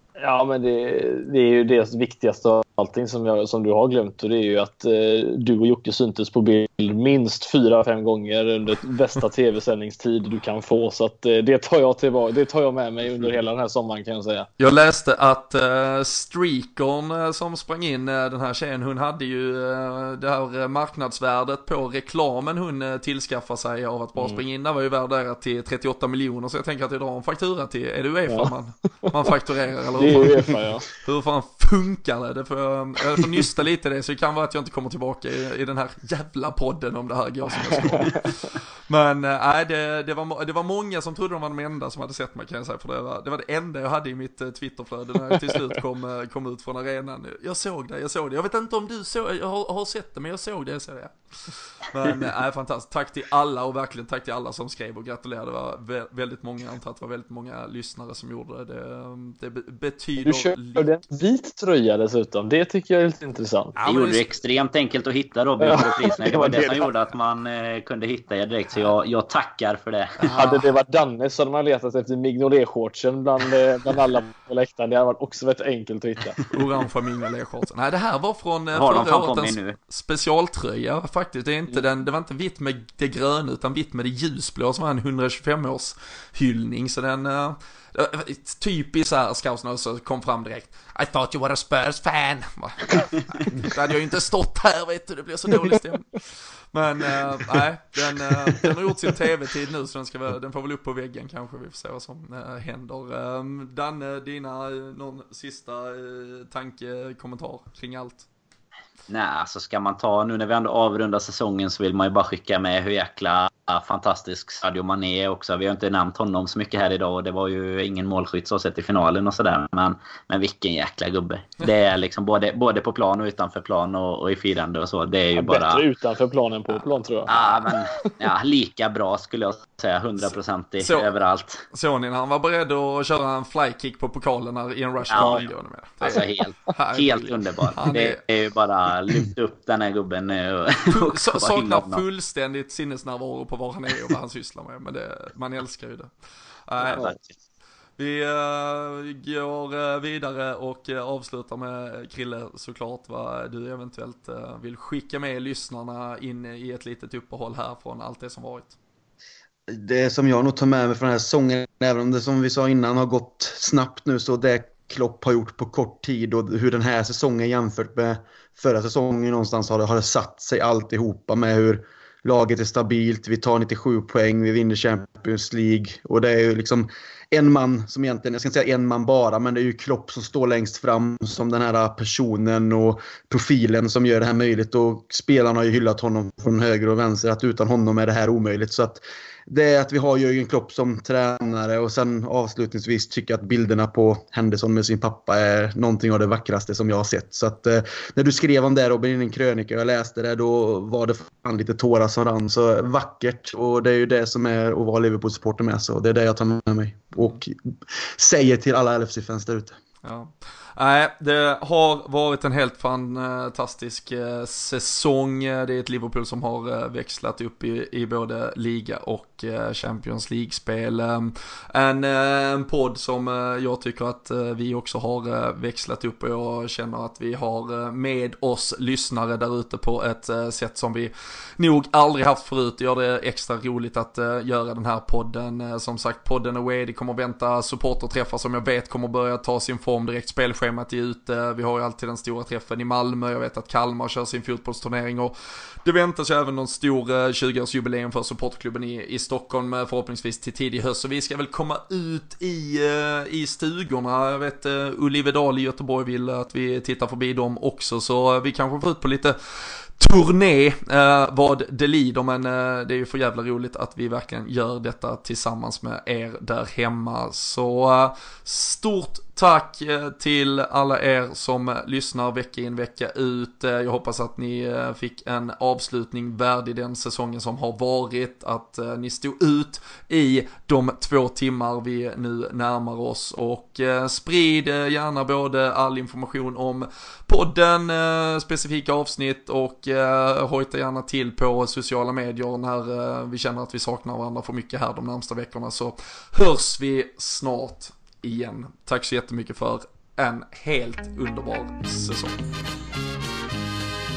Ja, men det, det, är ju det viktigaste av allting som, jag, som du har glömt och det är ju att eh, du och Jocke syntes på bild minst fyra, fem gånger under bästa tv-sändningstid du kan få. Så att, eh, det, tar jag tillbaka, det tar jag med mig under hela den här sommaren kan jag säga. Jag läste att eh, Streakon eh, som sprang in, eh, den här tjejen, hon hade ju eh, det här marknadsvärdet på reklamen hon eh, tillskaffar sig av att bara mm. springa in. Det var ju värd till 38 miljoner så jag tänker att jag drar en faktura till, är det Uefa ja. man, man fakturerar eller hur? Det är Uefa ja. Hur fan funkar det? det får, jag får nysta lite i det så det kan vara att jag inte kommer tillbaka i, i den här jävla podden om det här går som jag ska. Men eh, nej, äh, det, det, var, det var många som trodde de var de enda som hade sett mig kan jag säga. För det var det, var det enda jag hade i mitt uh, Twitterflöde när jag till slut kom, uh, kom ut från arenan. Jag såg det, jag såg det. Jag vet inte om du såg, jag har, har sett det men jag såg det, jag såg det. Men nej, äh, fantastiskt. Tack till alla och verkligen tack till alla som skrev och gratulerade. Det var väldigt många, jag antar att det var väldigt många lyssnare som gjorde det. Det, det betyder... Du körde en vit tröja dessutom, det tycker jag är lite intressant. Det gjorde det extremt enkelt att hitta Robin på repriserna. Det var det som gjorde att man eh, kunde hitta er direkt. Så jag, jag tackar för det. Hade det varit Danne så hade man letat efter Mignolet-shortsen bland, eh, bland alla på läktaren. Det hade varit också väldigt enkelt att hitta. Orangea Mignolet-shortsen. Nej, det här var från eh, förra året en specialtröja faktiskt. Det, är inte den, det var inte vitt med det gröna utan vitt med det ljusblå som var en 125-års hyllning. Så den uh, Eh, Typiskt såhär scoutsnös så kom fram direkt. I thought you were a Spurs fan. Det hade jag ju inte stått här vet du, det blir så dålig stämning. Men äh, nej, den, äh, den har gjort sin tv-tid nu så den, ska, den får väl upp på väggen kanske. Vi får se vad som äh, händer. Ähm, Danne, dina, någon sista tanke, kommentar kring allt? Nej, alltså ska man ta nu när vi ändå avrundar säsongen så vill man ju bara skicka med hur jäkla fantastisk Sadio Mané är också. Vi har inte nämnt honom så mycket här idag och det var ju ingen målskytt så sett i finalen och sådär. Men, men vilken jäkla gubbe. Det är liksom både, både på plan och utanför plan och, och i firande och så. Det är ju ja, bara... Bättre utanför plan än på plan tror jag. Ja, men ja, lika bra skulle jag säga. Hundraprocentig överallt. Såg ni när han var beredd att köra en flykick på pokalen i en rush ja, med? Alltså helt, helt underbar. Det är ju bara lyft upp den här gubben och, och Saknar fullständigt sinnesnärvaro på vad han är och vad han sysslar med. Men det, man älskar ju det. Äh, vi uh, går uh, vidare och uh, avslutar med Krille såklart vad du eventuellt vill skicka med lyssnarna in i ett litet uppehåll här från allt det som varit. Det som jag nog tar med mig från den här säsongen, även om det som vi sa innan har gått snabbt nu, så det Klopp har gjort på kort tid och hur den här säsongen jämfört med förra säsongen någonstans har det, har det satt sig alltihopa med hur laget är stabilt, vi tar 97 poäng, vi vinner Champions League. Och det är ju liksom en man som egentligen, jag ska inte säga en man bara, men det är ju Klopp som står längst fram som den här personen och profilen som gör det här möjligt. Och spelarna har ju hyllat honom från höger och vänster, att utan honom är det här omöjligt. Så att det är att vi har Jörgen Klopp som tränare och sen avslutningsvis tycker jag att bilderna på Henderson med sin pappa är någonting av det vackraste som jag har sett. Så att eh, när du skrev om det Robin i din krönika och jag läste det då var det fan lite tårar som rann. Så vackert och det är ju det som är att vara Liverpool-supporter med. Så det är det jag tar med mig och säger till alla LFC-fans där ute. Ja. Nej, det har varit en helt fantastisk eh, säsong. Det är ett Liverpool som har eh, växlat upp i, i både liga och eh, Champions League-spel. Ehm, en, en podd som jag tycker att vi också har växlat upp och jag känner att vi har med oss lyssnare där ute på ett sätt som vi nog aldrig haft förut. Det gör det extra roligt att göra den här podden. Som sagt, podden away, det kommer vänta supporterträffar som jag vet kommer börja ta sin form form direkt. Spelschemat är ute, vi har ju alltid den stora träffen i Malmö, jag vet att Kalmar kör sin fotbollsturnering och det väntas ju även någon stor eh, 20-årsjubileum för supportklubben i, i Stockholm eh, förhoppningsvis till tidig höst. Så vi ska väl komma ut i, eh, i stugorna. Jag vet Ulli Vedal i Göteborg vill att vi tittar förbi dem också så vi kanske får ut på lite turné eh, vad det lider men eh, det är ju för jävla roligt att vi verkligen gör detta tillsammans med er där hemma. Så eh, stort tack eh, till alla er som eh, lyssnar vecka in vecka ut. Eh, jag hoppas att ni fick en avslutning värdig den säsongen som har varit. Att ni stod ut i de två timmar vi nu närmar oss. Och sprid gärna både all information om podden, specifika avsnitt och hojta gärna till på sociala medier när vi känner att vi saknar varandra för mycket här de närmsta veckorna. Så hörs vi snart igen. Tack så jättemycket för en helt underbar säsong.